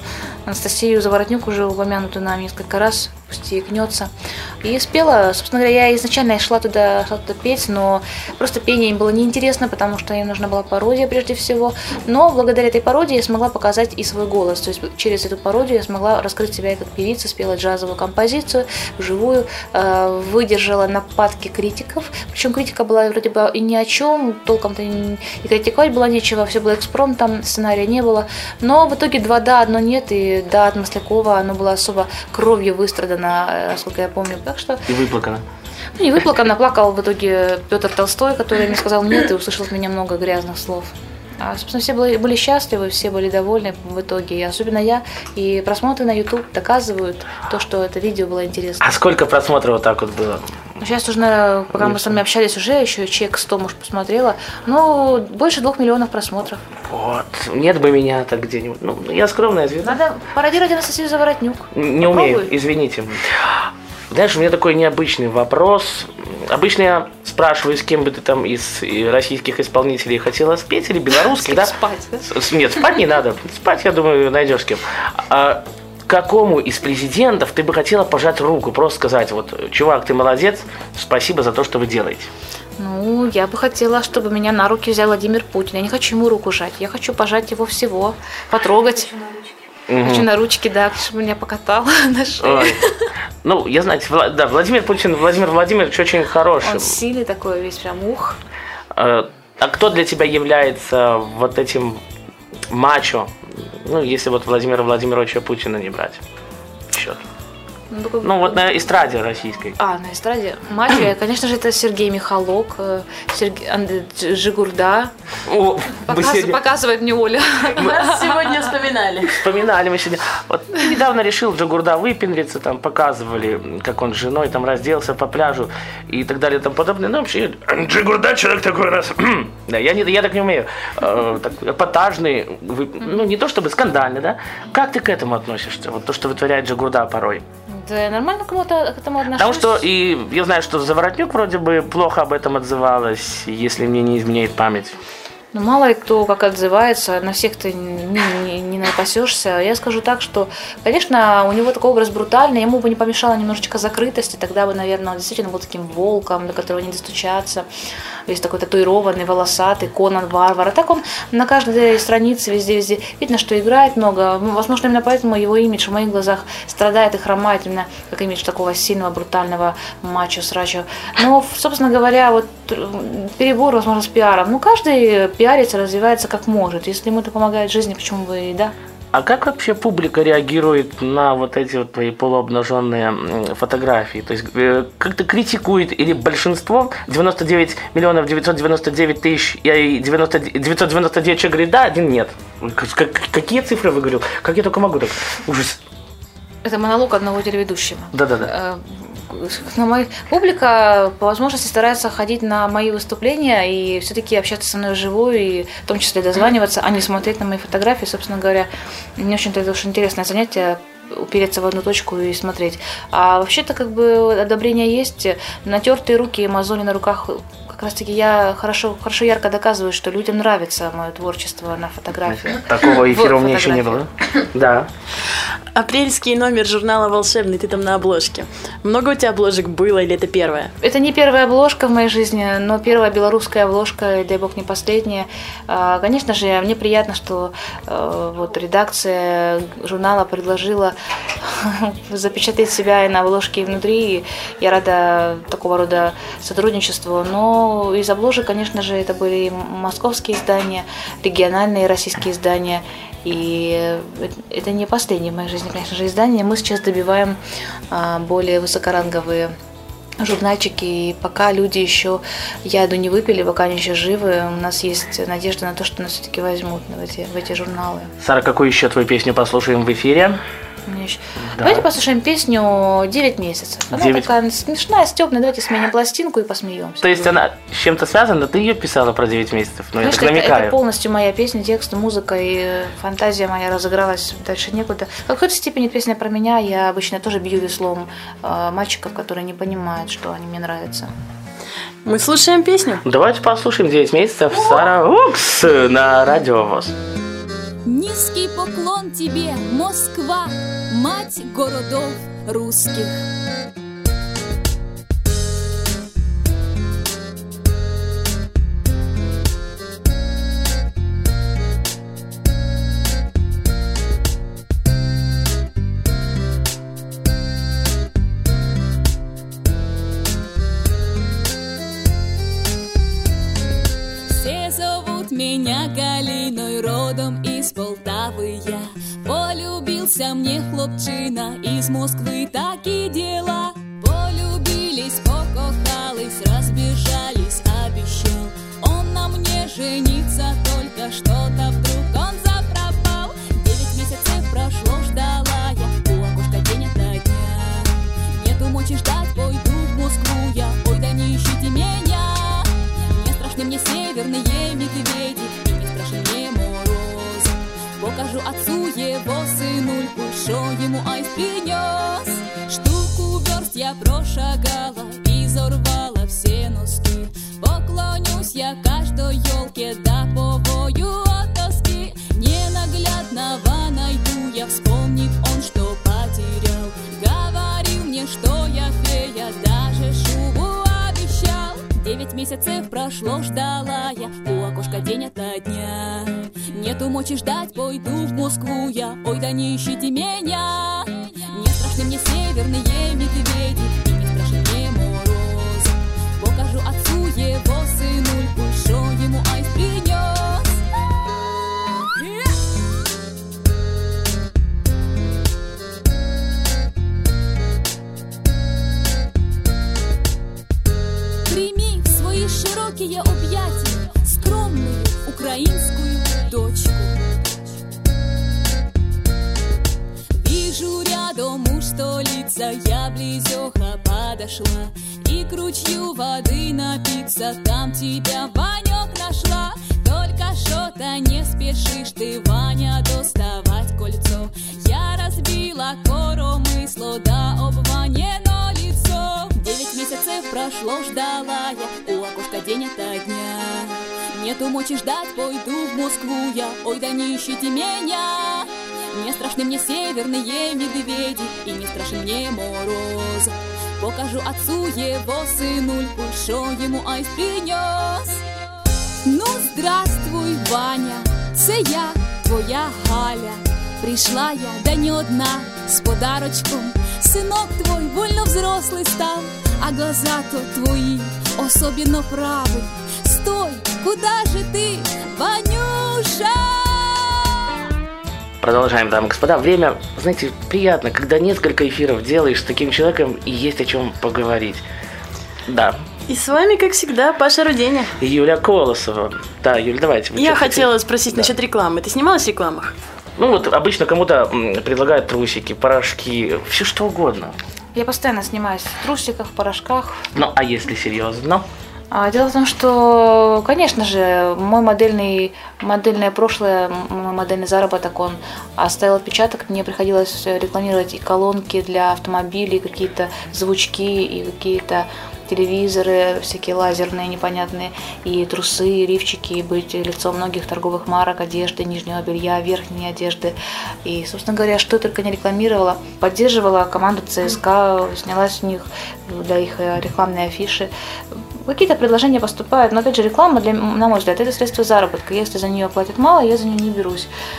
Анастасию Заворотнюк, уже упомянутую нам несколько раз, пусть ей гнется. И спела, собственно говоря, я изначально шла туда, туда петь, но просто пение им было неинтересно, потому что им нужна была пародия прежде всего. Но благодаря этой пародии я смогла показать и свой голос. То есть через эту пародию я смогла раскрыть себя и как певица, спела джазовую композицию, вживую, э, выдержала нападки критиков. Причем критика была вроде бы и ни о чем, толком-то и и критиковать было нечего, все было экспромтом, сценария не было. Но в итоге два да, одно нет, и да от Маслякова, оно было особо кровью выстрадано, э, насколько я помню. Так что И выплакано. ну, не выплаканно, плакал в итоге Петр Толстой, который мне сказал нет и услышал от меня много грязных слов. А, собственно, все были, были счастливы, все были довольны в итоге, и особенно я. И просмотры на YouTube доказывают то, что это видео было интересно. А сколько просмотров вот так вот было? Сейчас уже, пока мы с вами общались, уже еще чек 100, может, посмотрела. Ну, больше двух миллионов просмотров. Вот. Нет бы меня так где-нибудь. Ну, я скромная звезда. Надо пародировать Анастасию Заворотнюк. Не умею, Попробуй. извините. Знаешь, у меня такой необычный вопрос. обычно я спрашиваю, с кем бы ты там из российских исполнителей хотела спеть или белорусских, да? Спать, да? Нет, спать не надо. Спать, я думаю, найдешь с кем. А какому из президентов ты бы хотела пожать руку? Просто сказать, вот, чувак, ты молодец, спасибо за то, что вы делаете. Ну, я бы хотела, чтобы меня на руки взял Владимир Путин. Я не хочу ему руку жать, я хочу пожать его всего, потрогать. Хочу на ручки, да, чтобы меня покатал на шее. Ой. Ну, я знаю, Вла- да, Владимир Путин, Владимир Владимирович очень хороший. Он сильный такой, весь прям ух. Э, А кто для тебя является вот этим мачо? Ну, если вот Владимира Владимировича Путина не брать счет. Ну, такой- Ну, вот на эстраде российской. А, на эстраде. Матче, конечно же, это Сергей Михалок, э, Сергей Анд- Дж- Жигурда. О, мы Показ- сегодня Показывает мне Оля. Нас сегодня вспоминали. вспоминали мы сегодня. Вот недавно решил Джагурда выпендриться, там показывали, как он с женой там разделся по пляжу и так далее и тому подобное. Ну, вообще, Джагурда человек такой нас. да, я, не, я так не умею. Э, так, эпатажный, вы- ну, не то чтобы скандальный, да? Как ты к этому относишься? Вот то, что вытворяет Джагурда порой. Да, я нормально кому-то к этому отношусь. Потому что и я знаю, что Заворотнюк вроде бы плохо об этом отзывалась, если мне не изменяет память. Ну, мало ли кто как отзывается, на всех ты не, не, не напасешься. Я скажу так, что, конечно, у него такой образ брутальный, ему бы не помешала немножечко закрытости, тогда бы, наверное, он действительно был таким волком, до которого не достучаться. Весь такой татуированный, волосатый, Конан Варвар. А так он на каждой странице, везде-везде, видно, что играет много. Ну, Возможно, именно поэтому его имидж в моих глазах страдает и хромает именно как имидж такого сильного, брутального мачо срачо. Но, собственно говоря, вот перебор, возможно, с пиаром. Ну, каждый пиарится, развивается как может. Если ему это помогает в жизни, почему бы и да? А как вообще публика реагирует на вот эти вот твои полуобнаженные фотографии? То есть э, как-то критикует или большинство 99 миллионов 999 тысяч и 90, 999 человек говорит да, один нет. Как- как- какие цифры вы говорил? Как я только могу так? Ужас. Это монолог одного телеведущего. Да-да-да. На мои... Публика по возможности старается ходить на мои выступления и все-таки общаться со мной вживую, и в том числе дозваниваться, а не смотреть на мои фотографии. Собственно говоря, мне очень это очень интересное занятие упереться в одну точку и смотреть. А вообще-то как бы одобрение есть. Натертые руки и мозоли на руках раз таки я хорошо, хорошо ярко доказываю, что людям нравится мое творчество на фотографиях. Такого эфира у меня еще не было. Да. Апрельский номер журнала «Волшебный», ты там на обложке. Много у тебя обложек было или это первая? Это не первая обложка в моей жизни, но первая белорусская обложка, и, дай бог, не последняя. А, Конечно же, мне приятно, что э, вот редакция журнала предложила запечатлеть себя и на обложке, и внутри. Я рада такого рода сотрудничеству. Но из обложек, конечно же, это были московские издания, региональные российские издания. И это не последнее в моей жизни, конечно же, издание. Мы сейчас добиваем а, более высокоранговые журнальчики, и пока люди еще яду не выпили, пока они еще живы, у нас есть надежда на то, что нас все-таки возьмут в эти, в эти журналы. Сара, какую еще твою песню послушаем в эфире? Мне еще- Да. Давайте послушаем песню «9 месяцев». Она «Девять». такая смешная, стебная. Давайте сменим пластинку и посмеемся. То есть она с чем-то связана? Ты ее писала про 9 месяцев? Ну, я так это, это полностью моя песня, текст, музыка и фантазия моя разыгралась дальше некуда. В какой-то степени песня про меня. Я обычно тоже бью веслом э, мальчиков, которые не понимают, что они мне нравятся. Мы слушаем песню. Давайте послушаем 9 месяцев Сара Укс на радио ВОЗ. Низкий поклон тебе, Москва, мать городов русских. Все зовут меня Галиной, родом из Полтавы я. Полюбился мне хлопчина из Москвы, таки дела. Полюбились, покохались, разбежались, обещал. Он на мне жениться, только что-то вдруг он Покажу отцу его сынульку Шо ему айс принес Штуку верст я прошагала и зарвала все носки. Поклонюсь я каждой елке, да повою от тоски. Ненаглядного найду я, вспомнит он, что потерял. Говорил мне, что я фея, даже шубу обещал. Девять месяцев прошло, ждала я у окошка день дня. Нету мочи ждать, пойду в Москву я, ой, да не ищите меня. Не страшны мне северные медведи, и не страшен мне мороз. Покажу отцу его сынульку, что ему айс принес. Свои широкие объятия скромную украинскую Вижу рядом уж столица, я близёха подошла. И к ручью воды напиться, там тебя Ванек нашла. Только что-то не спешишь ты, Ваня, доставать кольцо. Я разбила коромысло, да об Ване но лицо. Девять месяцев прошло, ждала я у окошка день дня Нету мочи ждать, пойду в Москву я, ой, да не ищите меня! Не страшны мне северные медведи И не страшен мне мороз. Покажу отцу его сынульку Шо ему айс принес Ну, здравствуй, Ваня Це я, твоя Галя. Прийшла я, да не одна З подарочком. Синок твой вольно взрослый стал А глаза-то твои особенно правый Стой, куда же ты, Ванюша? Продолжаем, дамы и господа. Время, знаете, приятно, когда несколько эфиров делаешь с таким человеком и есть о чем поговорить. Да. И с вами, как всегда, Паша Руденя. И Юля Колосова. Да, Юль, давайте. Я хотела хотите? спросить Да. насчет рекламы. Ты снималась в рекламах? Ну вот обычно кому-то предлагают трусики, порошки, все что угодно. Я постоянно снимаюсь в трусиках, в порошках. Ну, а если серьезно? А, Дело в том, что, конечно же, мой модельный, модельное прошлое, мой модельный заработок, он оставил отпечаток. Мне приходилось рекламировать и колонки для автомобилей, какие-то звучки и какие-то телевизоры, всякие лазерные, непонятные, и трусы, и лифчики, и быть лицом многих торговых марок, одежды, нижнего белья, верхней одежды. И, собственно говоря, что только не рекламировала. Поддерживала команду ЦСКА, снялась в них для их э, рекламной афиши. Какие-то предложения поступают, но опять же реклама, для, на мой взгляд, это средство заработка. Если за нее платят мало, я за нее не берусь.